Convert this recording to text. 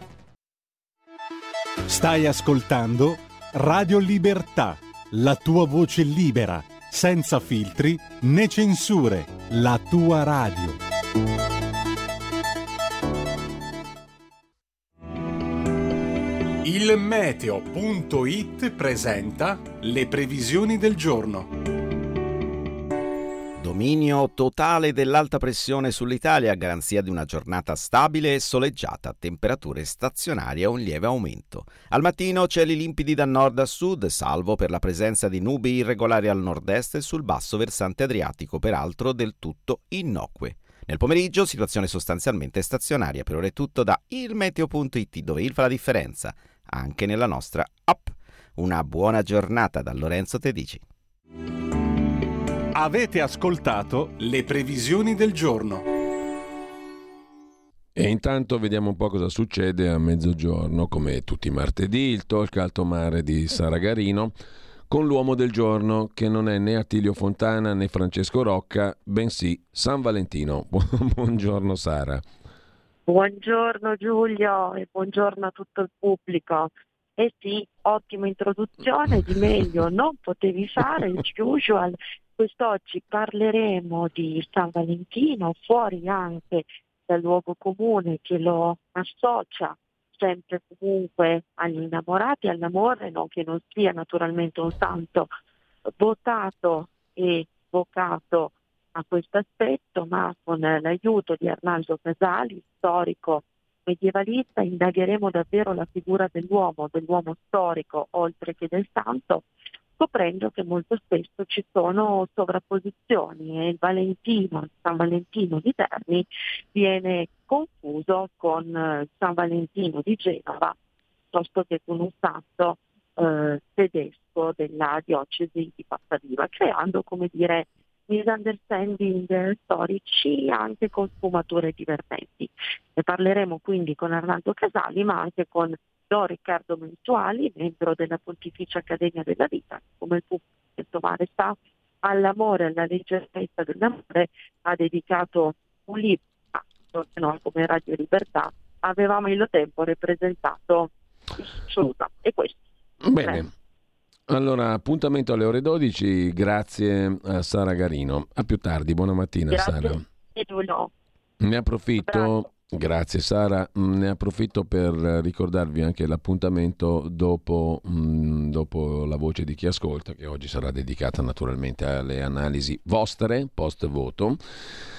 Stai ascoltando Radio Libertà, la tua voce libera, senza filtri né censure, la tua radio. Il meteo.it presenta le previsioni del giorno. Dominio totale dell'alta pressione sull'Italia a garanzia di una giornata stabile e soleggiata, temperature stazionarie a un lieve aumento. Al mattino cieli limpidi da nord a sud, salvo per la presenza di nubi irregolari al nord-est e sul basso versante adriatico, peraltro del tutto innocue. Nel pomeriggio situazione sostanzialmente stazionaria, per ora è tutto da ilmeteo.it dove il fa la differenza, anche nella nostra app. Una buona giornata da Lorenzo Tedici. Avete ascoltato le previsioni del giorno. E intanto vediamo un po' cosa succede a mezzogiorno, come tutti i martedì, il talk alto mare di Sara Garino con l'uomo del giorno, che non è né Attilio Fontana né Francesco Rocca, bensì San Valentino. Buongiorno Sara. Buongiorno Giulio e buongiorno a tutto il pubblico. Eh sì, ottima introduzione, di meglio non potevi fare, as usual. Quest'oggi parleremo di San Valentino, fuori anche dal luogo comune che lo associa sempre comunque agli innamorati, all'amore, no? che non sia naturalmente un santo votato e vocato a questo aspetto, ma con l'aiuto di Arnaldo Casali, storico medievalista, indagheremo davvero la figura dell'uomo, dell'uomo storico, oltre che del santo, scoprendo che molto spesso ci sono sovrapposizioni e il Valentino, San Valentino di Terni viene confuso con eh, San Valentino di Genova piuttosto che con un santo eh, tedesco della diocesi di Passadiva, creando come dire misunderstanding storici anche con sfumature divertenti. Ne parleremo quindi con Arnaldo Casali ma anche con Don Riccardo Mensuali, membro della Pontificia Accademia della Vita, come il pubblico mare sta all'amore, alla leggerezza dell'amore, ha dedicato un libro, no, come Radio Libertà, avevamo il tempo rappresentato assoluta. E questo. Bene. Allora, appuntamento alle ore 12, grazie a Sara Garino. A più tardi, buona mattina Grazie. Sara. Ne approfitto. Bravo. Grazie Sara, Mm, ne approfitto per ricordarvi anche l'appuntamento dopo, mm, dopo la voce di chi ascolta, che oggi sarà dedicata naturalmente alle analisi vostre post voto.